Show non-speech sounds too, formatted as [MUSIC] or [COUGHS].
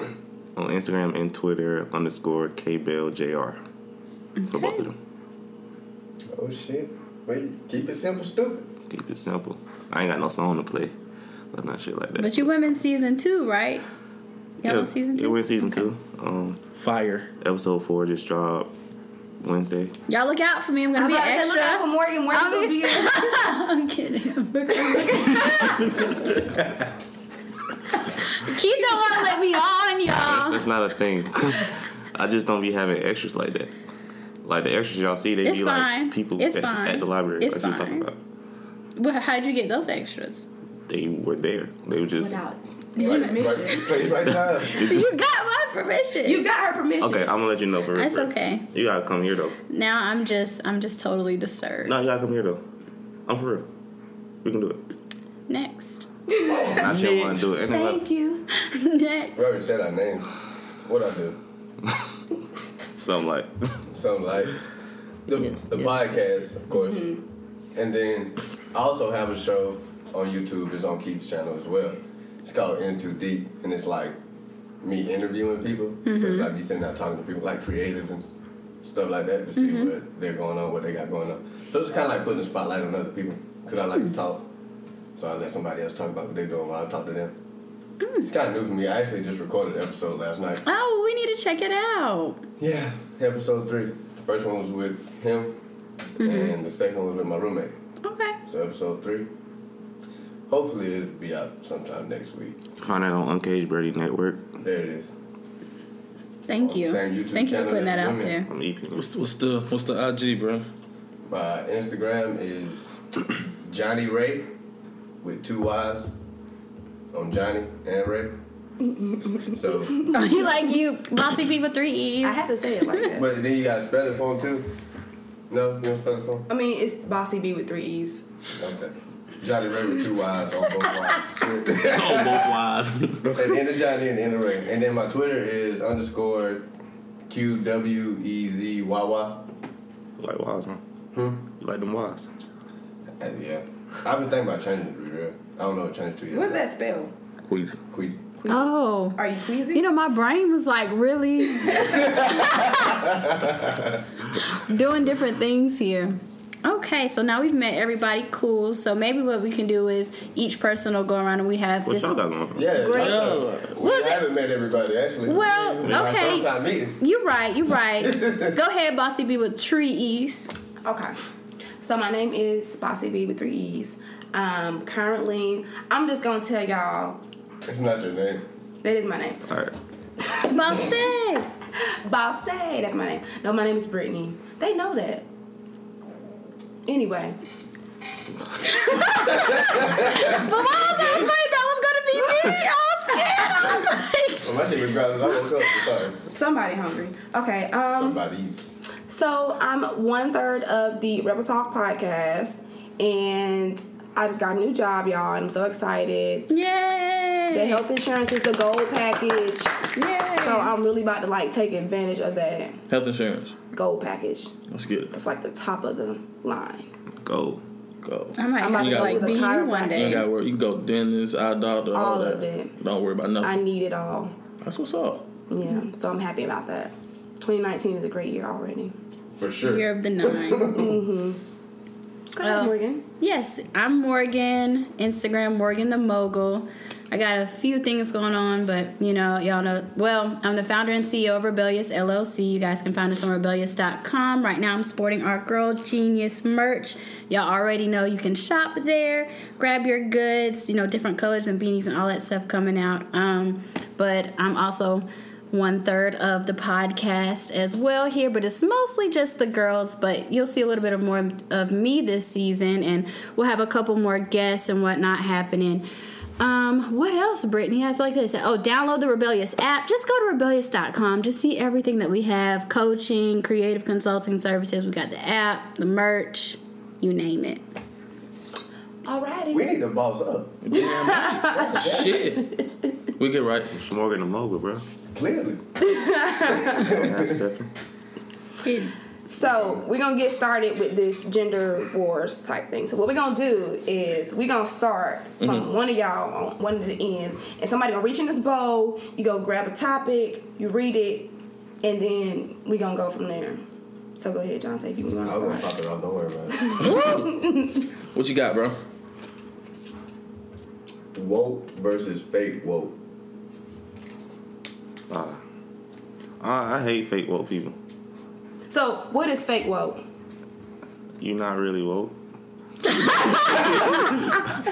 On Instagram and Twitter underscore KBellJR. For both of them. Oh shit. Wait, keep it simple, stupid. Keep it simple. I ain't got no song to play. But not shit like that. But you women season two, right? Y'all on season Yeah, two. we're in season Okay. two. Um, Fire. episode four just dropped Wednesday. Y'all look out for me. I'm gonna I'm be about an to say, look out for extra. Morgan. Where you gonna be [LAUGHS] at? I'm [LAUGHS] kidding. Keith don't want to let me on, y'all. That's not a [LAUGHS] thing. I just don't be having extras like that. Like the extras y'all see, they It's be fine. like people It's that's fine. at the library. It's like you was talking fine. about. Well, how'd you get those extras? They were there. They were just Without Did you? permission. Play right now. You got my permission. You got her permission. okay. I'm gonna let you know for real. That's for real. okay. You gotta come here though. Now I'm just I'm just totally disturbed. No, you gotta come here though. I'm for real. We can do it. Next. I sure wanna do it. Ain't no Thank you. [LAUGHS] Next. We already said our name. What I do? other- Something like [LAUGHS] Something like the, the podcast, of course. And then I also have a show on YouTube. It's on Keith's channel as well. It's called In Too Deep, and it's like me interviewing people. So it's like me sitting out talking to people, like creatives and stuff like that, to see what they're going on, what they got going on. So it's kind of like putting the spotlight on other people because I like to talk. So I let somebody else talk about what they're doing while I talk to them. It's kind of new for me. I actually just recorded the episode last night. Oh, we need to check it out. Yeah, episode three. The first one was with him, and the second one was with my roommate. Okay. So episode three. Hopefully it'll be out sometime next week. you find that on Uncaged Birdie Network. There it is. Thank On you. the same Oh, YouTube Thank you for channel putting that as out women. there. I'm E EP. What's what's the what's the IG, bro? My Instagram is [COUGHS] Johnny Ray with two Y's on Johnny and Ray. so, you like you bossy people three I E's. have to say it like that. but then you gotta spell it for him too. No, you don't spell it for him. I mean, it's Bossy B with three E's. Okay. Johnny Ray with two Y's on both Y's. On both wise. At the end of Johnny and the end of Ray. And then my Twitter is underscore Q W E Z Y Y. Like Waz, huh? Hmm? You like them Waz? Uh, Yeah. I've been thinking about changing it to be real. I don't know what to change it to yet. What's that spell? Queasy. Queasy. Oh. Are you queasy? You know, my brain was like really doing different things here. Okay, so now we've met everybody cool. So maybe what we can do is each person will go around and we have What this. y'all got going on? Yeah. Great. yeah. We Well, haven't met everybody actually. Well, It's our okay. first time meeting. You're right, you're right. go ahead, Bossy B with three E's. Okay. So my name is Bossy B with three E's. Um, currently, I'm just gonna tell y'all It's not your name. that is my name. All right. Bossy! Bossy, that's my name. No, my name is Brittany. They know that. Anyway, [LAUGHS] But why was I afraid Oh, that was gonna be me? I was scared. I was like, Well, my chicken growls. I woke up. Sorry. somebody hungry. Okay. Um. Somebody's. So I'm one third of the Rebel Talk podcast, and I just got a new job, y'all. And I'm so excited. The yay! health insurance is the gold package, Yay! so I'm really about to like take advantage of that Health insurance. gold package. Let's get it. It's like the top of the line. Go. Go. I might I'm have about to to go like to the be you one chiropractor. You day. ain't gotta worry. You can go dentist, eye doctor, all, All that. of it. Don't worry about I nothing. need it all. That's what's up. Yeah, so I'm happy about that. 2019 is a great year already. For sure. Year of the nine. Go ahead, Oh. Morgan. yes, I'm Morgan. Instagram Morgan the Mogul. I got a few things going on, but you know, y'all know. Well, I'm the founder and CEO of Rebellious LLC. You guys can find us on rebellious.com. Right now, I'm sporting our Girl Genius merch. Y'all already know you can shop there, grab your goods, you know, different colors and beanies and all that stuff coming out. Um, but I'm also one third of the podcast as well here, but it's mostly just the girls. But you'll see a little bit of more of me this season, and we'll have a couple more guests and whatnot happening. Um, what else, Brittany? I feel like they said, oh, download the Rebellious app. Just go to rebellious.com. Just see everything that we have coaching, creative consulting services. We got the app, the merch, you name it. Alrighty. We need to boss up. Shit. [LAUGHS] We get right. Morgan the mogul, bro. Clearly. Yeah, [LAUGHS] Stephen. So we're gonna get started with this gender wars type thing. So what we're gonna do is we're gonna start from Mm-hmm. one of y'all on one of the ends, and somebody gonna reach in this bowl. You go grab a topic, you read it, and then we gonna go from there. So go ahead, John. If you want I to won't pop start. it off. Don't worry about it. What you got, bro? Woke versus fake woke. Ah. Ah, I hate fake woke people. So what is fake woke? you not really [LAUGHS] woke. it's